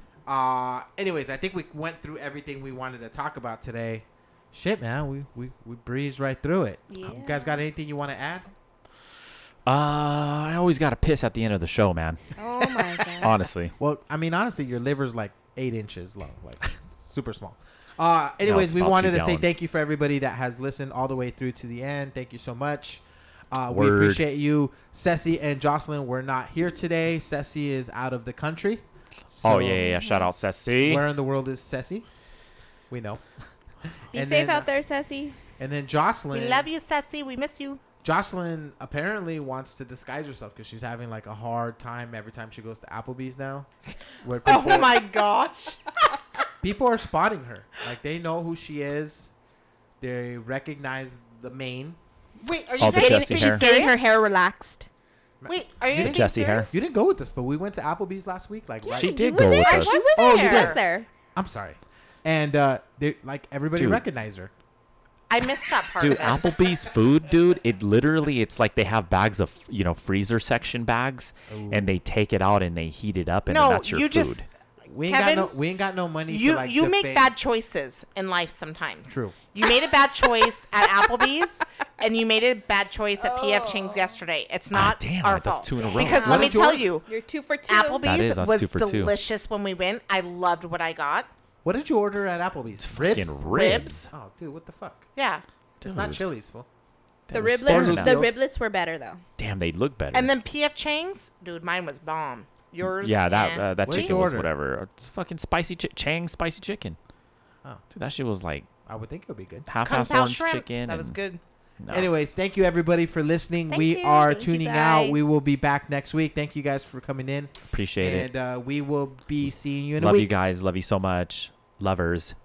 Uh, anyways, I think we went through everything we wanted to talk about today. Shit, man, we we, we breezed right through it. You guys got anything you want to add? Uh, I always got to piss at the end of the show, man. Oh my god. Honestly, Well, I mean, honestly, your liver's like eight inches long, like super small. Uh, anyways, it's we about wanted two to say gallons. thank you for everybody that has listened all the way through to the end. Thank you so much. Uh, we Word. appreciate you, Ceci and Jocelyn. We're not here today. Ceci is out of the country. oh So, um, yeah, yeah, yeah. Shout out Ceci. Where in the world is Ceci? We know. Be And safe then- out there, Sassy. And then Jocelyn. We love you, Sassy. We miss you. Jocelyn apparently wants to disguise herself because she's having like a hard time every time she goes to Applebee's now. Where people, Oh my gosh. people are spotting her. Like they know who she is. They recognize the mane. Wait, are you All the saying- Jesse are you hair. getting her serious? hair relaxed. Wait, are you The being Jesse hair. serious? You didn't go with us, but we went to Applebee's last week. Like, right? She you did were go with there. us. You were Oh, you there. did. I was there. I'm sorry. And uh, they like everybody Dude. recognized her. I missed that part. Dude, of it. Applebee's food, dude, it literally it's like they have bags of you know freezer section bags, and they take it out and they heat it up, and then No, that's your you food. just We ain't Kevin, got no. We ain't got no money. you to, like, you make defend- bad choices in life sometimes. True. You made a bad choice at Applebee's, and you made a bad choice at PF Chang's yesterday. It's not damn, our like, that's fault. two in a row. Because What let me did you tell order? you, You're two for two. That is, Applebee's that's was two for two. delicious when we went. I loved what I got. What did you order at Applebee's? Fucking Ribs. ribs. Oh, dude, what the fuck? Yeah. It's not Dude. Chili's, fool. The They're riblets, starving the now. riblets were better though. Damn, they look better. And then PF Chang's, dude, mine was bomb. Yours, yeah, that eh. uh, that What did chicken you was order? whatever. It's fucking spicy chi- Chang spicy chicken. Oh. Dude, that shit was like I would think it would be good. half Kung ass Pao orange shrimp. chicken. That was and- good. No. Anyways, thank you everybody for listening. Thank we you. are Thank you tuning out. We guys. will be back next week. Thank you guys for coming in, appreciate it. and uh, we will be seeing you in Love a you week. guys. Love you so much, lovers.